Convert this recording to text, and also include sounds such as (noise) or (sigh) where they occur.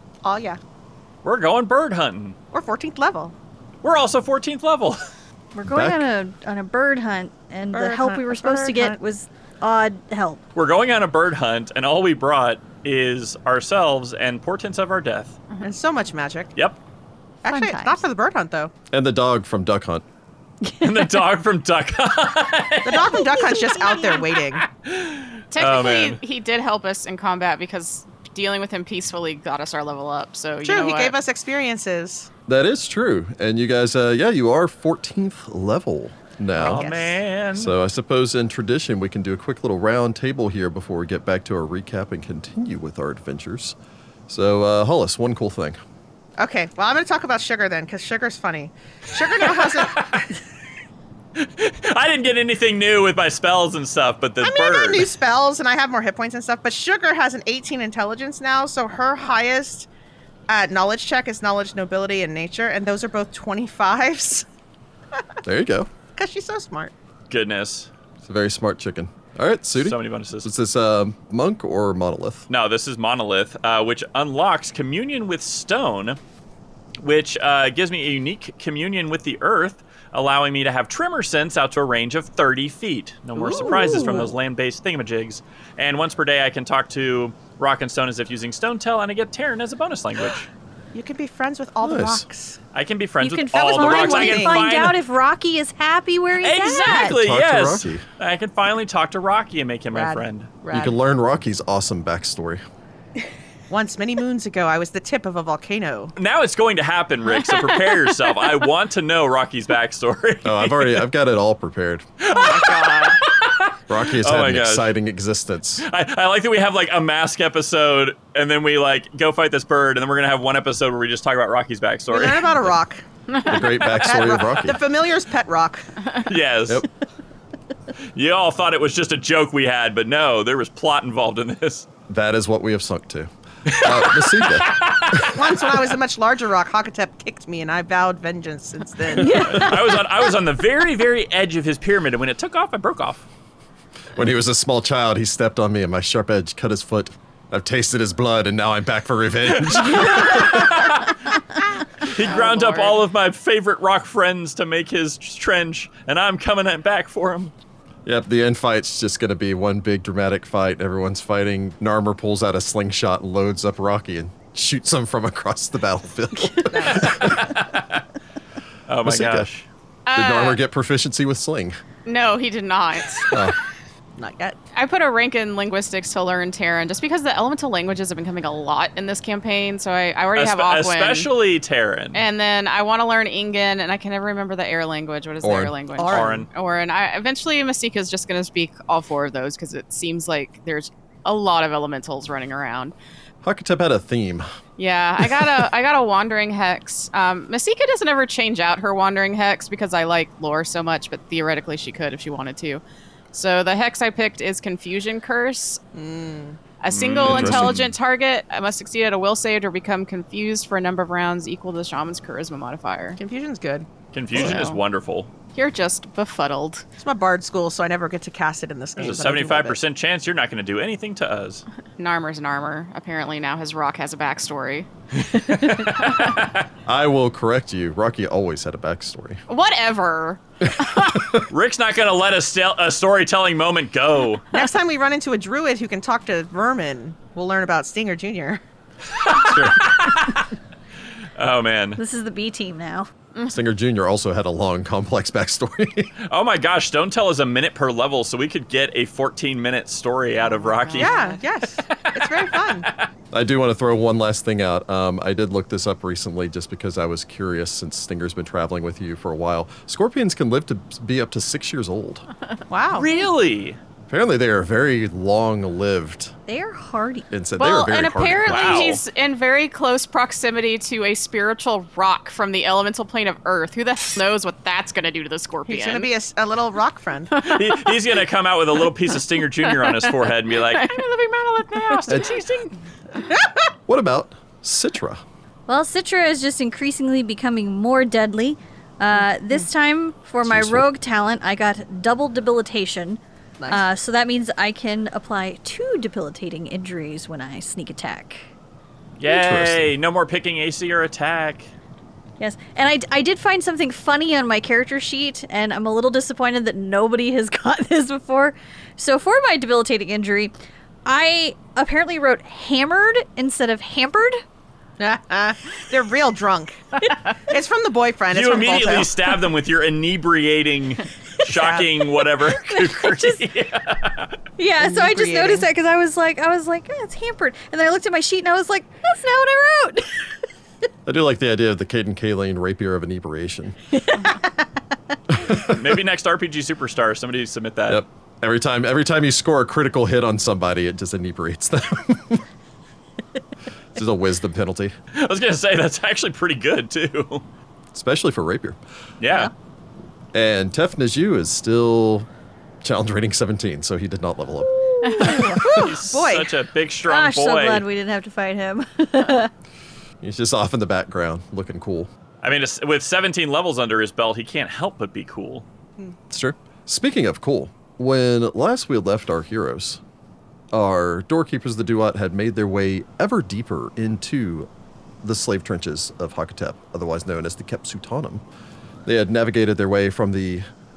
Oh yeah. We're going bird hunting. We're 14th level. We're also 14th level. (laughs) We're going Back- on a on a bird hunt, and the Bird help hunt, we a were supposed to bird get hunt. was odd help. We're going on a bird hunt, and all we brought is ourselves and portents of our death. And so much magic. Yep. (laughs) Actually, times. not for the bird hunt though. And the dog from Duck Hunt. And the dog from Duck (laughs) Hunt. The dog from Duck Hunt's just out there waiting. Oh, Technically, man. he did help us in combat because dealing with him peacefully got us our level up. So True, you know he what? gave us experiences. That is true. And you guys, uh, yeah, you are 14th level now. Oh, man. So I suppose in tradition, we can do a quick little round table here before we get back to our recap and continue with our adventures. So, uh, Hollis, one cool thing. Okay, well I'm gonna talk about sugar then, because sugar's funny. Sugar now has a I didn't get anything new with my spells and stuff, but the I mean, I got bird. new spells and I have more hit points and stuff, but Sugar has an 18 intelligence now, so her highest uh, knowledge check is knowledge, nobility, and nature, and those are both (laughs) 25s There you go. because she's so smart. Goodness. It's a very smart chicken. All right, Sudie. So many bonuses. Is this uh, monk or monolith? No, this is Monolith, uh, which unlocks communion with stone, which uh, gives me a unique communion with the earth, allowing me to have tremor sense out to a range of 30 feet. No more surprises from those land based thingamajigs. And once per day, I can talk to rock and stone as if using stone tell, and I get Terran as a bonus language. You can be friends with all the Nice. rocks. I can be friends you can with all the find rocks. one I you can thing. find out if Rocky is happy where he's Exactly, Talk to yes. Rocky. I can finally talk to Rocky and make him my friend. You can learn Rocky's awesome backstory. Once many moons ago, I was the tip of a volcano. Now it's going to happen, Rick, so prepare (laughs) yourself. I want to know Rocky's backstory. Oh, I've already, I've got it all prepared. Oh my god. Rocky has Oh had my an gosh. exciting existence. I, I like that we have like a mask episode and then we like go fight this bird and then we're gonna have one episode where we just talk about Rocky's We learn backstory. about a rock. The great backstory of Rocky. The familiar's pet rock. (laughs) yes. Yep. You all thought it was just a joke we had, but no, there was plot involved in this. That is what we have sunk to. (laughs) Uh, Masika, Once, when I was a much larger rock, Hakatep kicked me, and I vowed vengeance since then. I was on I was on the very, very edge of his pyramid and when it took off I broke off. when he was a small child, he stepped on me and my sharp edge cut his foot. I've tasted his blood and now I'm back for (laughs) revenge. He ground up Oh, Lord. all of my favorite rock friends to make his trench, and I'm coming at- back for him. yep, the end fight's just going to be one big dramatic fight. Everyone's fighting. Narmer pulls out a slingshot and loads up Rocky and shoots him from across the (laughs) battlefield. Did Oh my Masika. gosh. Uh. Narmer get proficiency with sling? No, he did not. Not yet. I put a rank in linguistics to learn Terran just because the elemental languages have been coming a lot in this campaign. So I, I already have Espe- Aquan. especially Terran. And then I want to learn Ingen, and I can never remember the air language. What is the Orin. air language? Orin. Orin. Orin. I, eventually, Masika's just going to speak all four of those because it seems like there's a lot of elementals running around. Hakatep had a theme. Yeah, I got a I got a wandering hex. Um, Masika doesn't ever change out her wandering hex because I like lore so much, but theoretically she could if she wanted to. So the hex I picked is Confusion Curse. A single interesting. intelligent target must succeed at a will save or become confused for a number of rounds equal to the shaman's charisma modifier. Confusion's good. Confusion is Wow. wonderful. You're just befuddled. It's my bard school, so I never get to cast it in this game. There's a but I do love it. seventy-five percent chance you're not gonna do anything to us. Narmer's an armor. Apparently now his rock has a backstory. I will correct you. Rocky always had a backstory. Whatever. Rick's not going to let a, stel- a storytelling moment go. Next time we run into a druid who can talk to vermin, we'll learn about Stinger Jr. Oh, man. This is the B team now. Mm. Stinger Jr. also had a long, complex backstory. (laughs) Oh, my gosh. Don't tell us a minute per level, so we could get a 14 minute story out of Rocky. Yeah, yes. It's very fun. I do want to throw one last thing out. Um, I did look this up recently just because I was curious since Stinger's been traveling with you for a while. Scorpions can live to be up to six years (laughs) old. Wow. Really? Apparently, they are very long lived. They are hardy. And so Well, they are very and hard- apparently Wow. he's in very close proximity to a spiritual rock from the elemental plane of Earth. Who the hell knows what that's going to do to the scorpion? He's going (laughs) to be a, s- a little rock friend. (laughs) He, he's going to come out with a little piece of Stinger Jr. on his forehead and (laughs) be like, I'm a living monolith now. Sting, sting, sting. What about Citra? Well, Citra is just increasingly becoming more deadly. Uh, this time, for my useful. rogue talent, I got double debilitation, Nice. Uh, so that means I can apply two debilitating injuries when I sneak attack. Yay! Interesting. No more picking AC or attack. Yes, and I, I did find something funny on my character sheet, and I'm a little disappointed that nobody (laughs) has got this before. So for my debilitating injury, I apparently wrote hammered instead of hampered. They're real drunk. it's from the boyfriend. It's you from immediately Volto. stab them with your (laughs) inebriating, shocking, whatever. kukri. (laughs) Yeah, so I just Inebriating. noticed that because I was like, I was like, "Eh, it's hampered, and then I looked at my sheet and I was like, that's not what I wrote. I do like the idea of the Caden Kaline rapier of (laughs) inebriation. Maybe next RPG Superstar, somebody submit that. Yep. Every time, every time you score a critical hit on somebody, it just inebriates (laughs) them. this is a wisdom penalty, I was gonna say that's actually pretty good too. especially for rapier. Yeah. And Tef Naju is still challenge rating 17, so he did not level up. He's boy. Such a big, strong (laughs) Gosh, boy. so glad we didn't have to fight him. (laughs) He's just off in the background, looking cool. I mean, it's- with 17 levels under his belt, he can't help but be cool. It's true. Speaking of cool, when last we had left our heroes, our doorkeepers of the Duat had made their way ever deeper into the slave trenches of Hakatep, otherwise known as the Kepsutanum. They had navigated their way from the